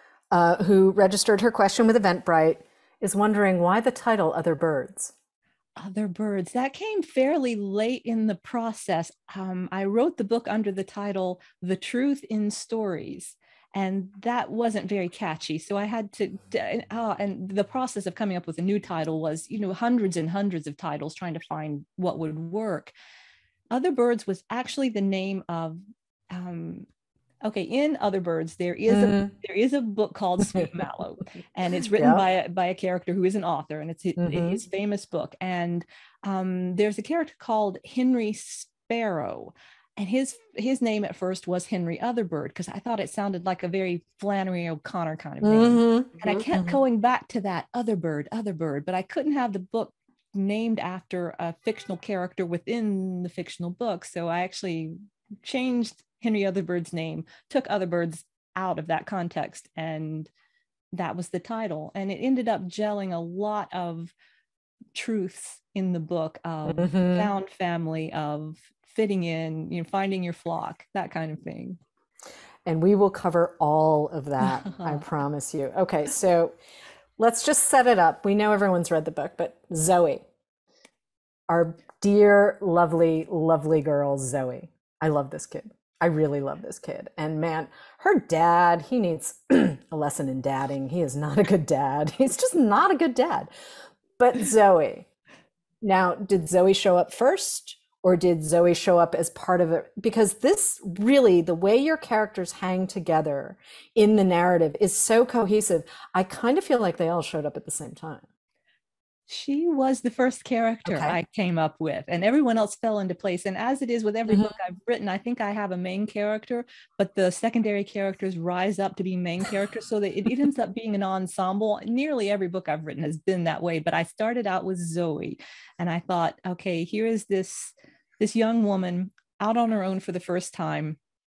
uh, who registered her question with eventbrite is wondering why the title other birds? Other birds. That came fairly late in the process. Um, i wrote the book under the title the truth in stories and that wasn't very catchy so i had to uh, and the process of coming up with a new title was you know hundreds and hundreds of titles trying to find what would work other birds was actually the name of um, okay in other birds there is mm. a there is a book called sweet mallow and it's written by a, by a character who is an author and it's his, mm-hmm. his famous book and um, there's a character called henry sparrow and his his name at first was Henry Otherbird because I thought it sounded like a very Flannery O'Connor kind of name. Mm-hmm, and I kept mm-hmm. going back to that Otherbird, Otherbird, but I couldn't have the book named after a fictional character within the fictional book. So I actually changed Henry Otherbird's name, took Otherbirds out of that context, and that was the title. And it ended up gelling a lot of truths in the book of mm-hmm. found family, of fitting in, you know, finding your flock, that kind of thing. And we will cover all of that, I promise you. Okay, so let's just set it up. We know everyone's read the book, but Zoe, our dear, lovely, lovely girl, Zoe. I love this kid. I really love this kid. And man, her dad, he needs a lesson in dadding. He is not a good dad. He's just not a good dad. But Zoe, now, did Zoe show up first? Or did Zoe show up as part of it? Because this really, the way your characters hang together in the narrative is so cohesive. I kind of feel like they all showed up at the same time. She was the first character Okay. I came up with, and everyone else fell into place. And as it is with every Mhm. book I've written, I think I have a main character, but the secondary characters rise up to be main characters so that it, it ends up being an ensemble. Nearly every book I've written has been that way. But I started out with Zoe, and I thought, okay, here is this this young woman out on her own for the first time,